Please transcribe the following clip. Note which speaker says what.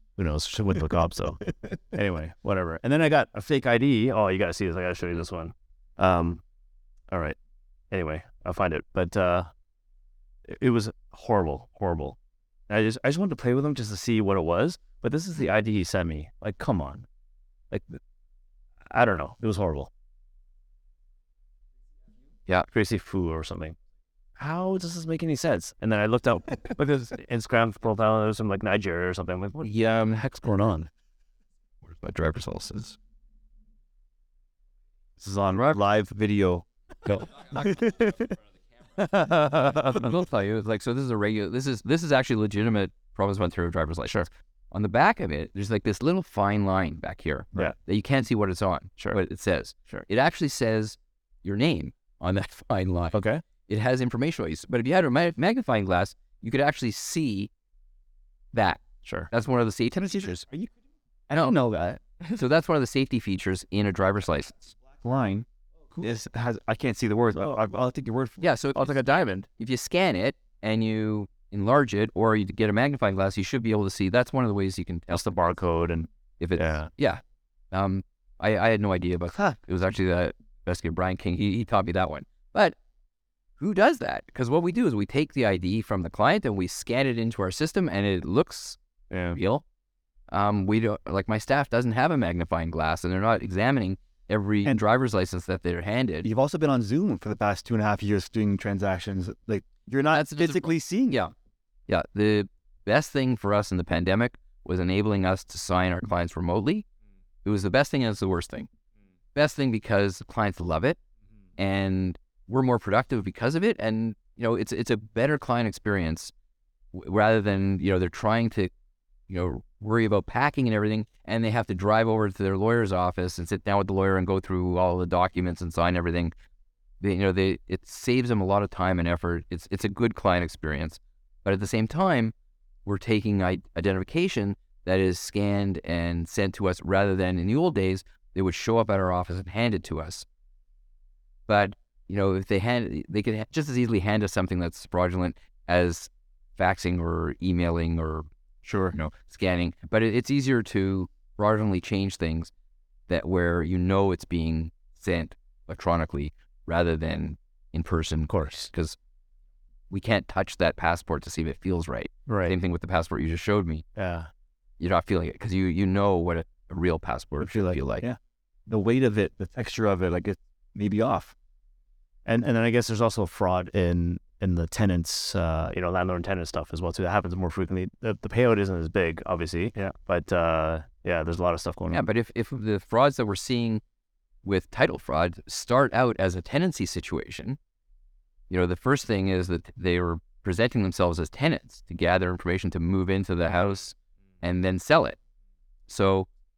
Speaker 1: Who knows? She wouldn't look up. So anyway, whatever. And then I got a fake ID. Oh, you gotta see this. I gotta show you this one. Um, all right. Anyway, I'll find it. But uh, it, it was horrible, horrible. And I just I just wanted to play with them just to see what it was. But this is the ID he sent me. Like, come on. Like, I don't know. It was horrible.
Speaker 2: Yeah.
Speaker 1: Gracie Fu or something. How does this make any sense? And then I looked up like at his Instagram profile and it was from like Nigeria or something. I'm like, what
Speaker 2: Yeah, um,
Speaker 1: the heck's going on?
Speaker 2: where's my driver's license?
Speaker 3: This is on live video. Go.
Speaker 2: I'll tell you, like so. This is a regular. This is this is actually legitimate Province of Ontario driver's license. Sure. On the back of it, there's like this little fine line back here.
Speaker 1: Yeah.
Speaker 2: That you can't see what it's on.
Speaker 1: Sure.
Speaker 2: What it says.
Speaker 1: Sure.
Speaker 2: It actually says your name on that fine line.
Speaker 1: Okay.
Speaker 2: It has information on you. But if you had a magnifying glass, you could actually see that.
Speaker 1: Sure.
Speaker 2: That's one of the safety features.
Speaker 3: Are you?
Speaker 2: I don't know.
Speaker 3: that
Speaker 2: So that's one of the safety features in a driver's license.
Speaker 3: line. This has. I can't see the words. Oh, I, I'll take your word for it.
Speaker 2: Yeah. So
Speaker 1: it's like a diamond.
Speaker 2: if you scan it and you enlarge it or you get a magnifying glass, you should be able to see. That's one of the ways you can tell
Speaker 1: That's the barcode and
Speaker 2: if it.
Speaker 1: yeah.
Speaker 2: yeah. Um, I, I had no idea, but it was actually the investigator Brian King. He he taught me that one. But who does that? Because what we do is we take the ID from the client and we scan it into our system, and it looks
Speaker 1: Yeah.
Speaker 2: real. Um, we don't like my staff doesn't have a magnifying glass, and they're not examining every
Speaker 3: And-
Speaker 2: driver's license that they're handed.
Speaker 3: You've also been on Zoom for the past two and a half years doing transactions. Like you're not
Speaker 2: That's-
Speaker 3: physically seeing.
Speaker 2: Yeah. Yeah. The best thing for us in the pandemic was enabling us to sign our clients remotely. It was the best thing and it's the worst thing. Best thing because clients love it and we're more productive because of it. And, you know, it's it's a better client experience rather than, you know, they're trying to, you know, worry about packing and everything and they have to drive over to their lawyer's office and sit down with the lawyer and go through all the documents and sign everything. They, you know, they it saves them a lot of time and effort. It's it's a good client experience. But at the same time, we're taking identification that is scanned and sent to us rather than in the old days, they would show up at our office and hand it to us. But, you know, if they hand, they could just as easily hand us something that's fraudulent as faxing or emailing or, sure, you know, scanning. But it, it's easier to fraudulently change things that where you know it's being sent electronically rather than in person. Of
Speaker 1: course.
Speaker 2: Because we can't touch that passport to see if it feels right.
Speaker 1: Right.
Speaker 2: Same thing with the passport you just showed me.
Speaker 1: Yeah.
Speaker 2: You're not feeling it because you you know what a, a real passport
Speaker 3: feel
Speaker 2: should
Speaker 3: like,
Speaker 2: feel like.
Speaker 3: yeah. The weight of it, the texture of it, like it may be off.
Speaker 1: And and then I guess there's also fraud in in the tenants, uh, you know, landlord and tenant stuff as well too. That happens more frequently. The, the payout isn't as big, obviously. Yeah. But uh, yeah, there's a lot of stuff going
Speaker 2: Yeah,
Speaker 1: on.
Speaker 2: Yeah, but if if the frauds that we're seeing with title fraud start out as a tenancy situation, you know, the first thing is that they were presenting themselves as tenants to gather information to move into the house and then sell it. So